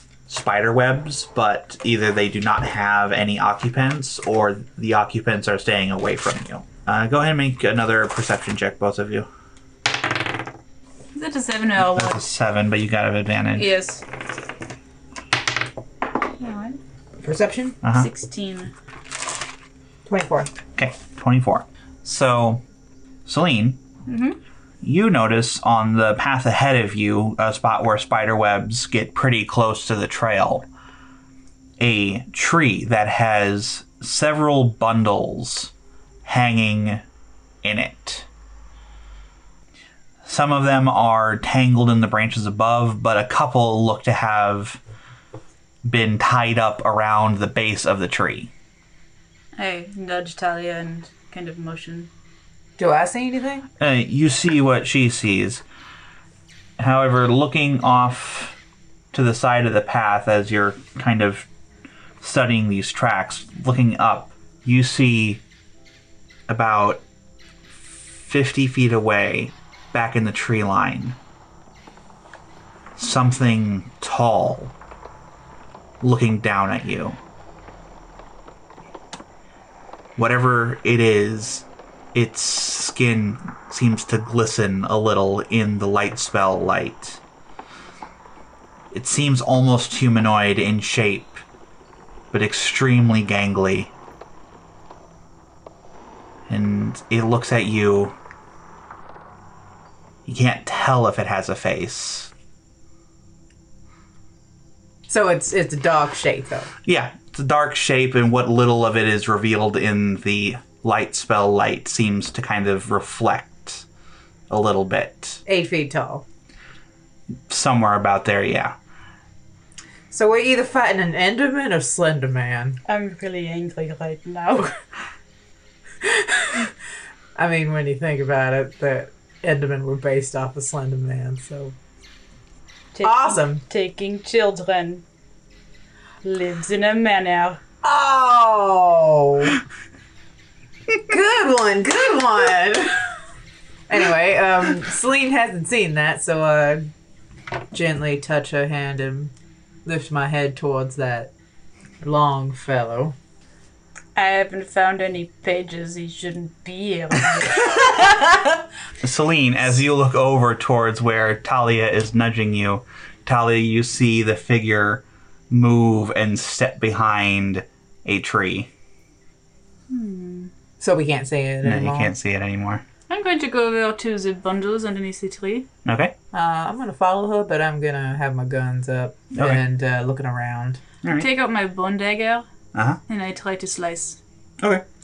spider webs, but either they do not have any occupants or the occupants are staying away from you. Uh, go ahead and make another perception check, both of you. Is that a 7 or That's a what? seven, but you got an advantage. Yes. Alright. Perception? Uh-huh. 16. 24. Okay, 24. So, Celine, you notice on the path ahead of you a spot where spider webs get pretty close to the trail. A tree that has several bundles hanging in it. Some of them are tangled in the branches above, but a couple look to have been tied up around the base of the tree. I nudge Talia and kind of motion. do i see anything uh, you see what she sees. However, looking off to the side of the path as you're kind of studying these tracks, looking up, you see about 50 feet away, back in the tree line, something tall looking down at you. Whatever it is, its skin seems to glisten a little in the light spell light. It seems almost humanoid in shape, but extremely gangly. And it looks at you. You can't tell if it has a face. So it's it's a dog shape though. Yeah, it's a dark shape, and what little of it is revealed in the light spell light seems to kind of reflect a little bit. Eight feet tall. somewhere about there, yeah. So we're either fighting an Enderman or Slender Man. I'm really angry right now. I mean, when you think about it, the Endermen were based off of Slender Man, so Ah. awesome. Taking children. Lives in a manor. Oh, good one, good one. anyway, um, Celine hasn't seen that, so I gently touch her hand and lift my head towards that long fellow. I haven't found any pages he shouldn't be on. Celine, as you look over towards where Talia is nudging you, Talia, you see the figure move and step behind a tree. So we can't say it No, you anymore. can't see it anymore. I'm going to go over to the bundles underneath the tree. Okay. Uh, I'm gonna follow her, but I'm gonna have my guns up Okay. and uh, looking around. Right. Take out my bone dagger Uh huh. and I try to slice. Okay.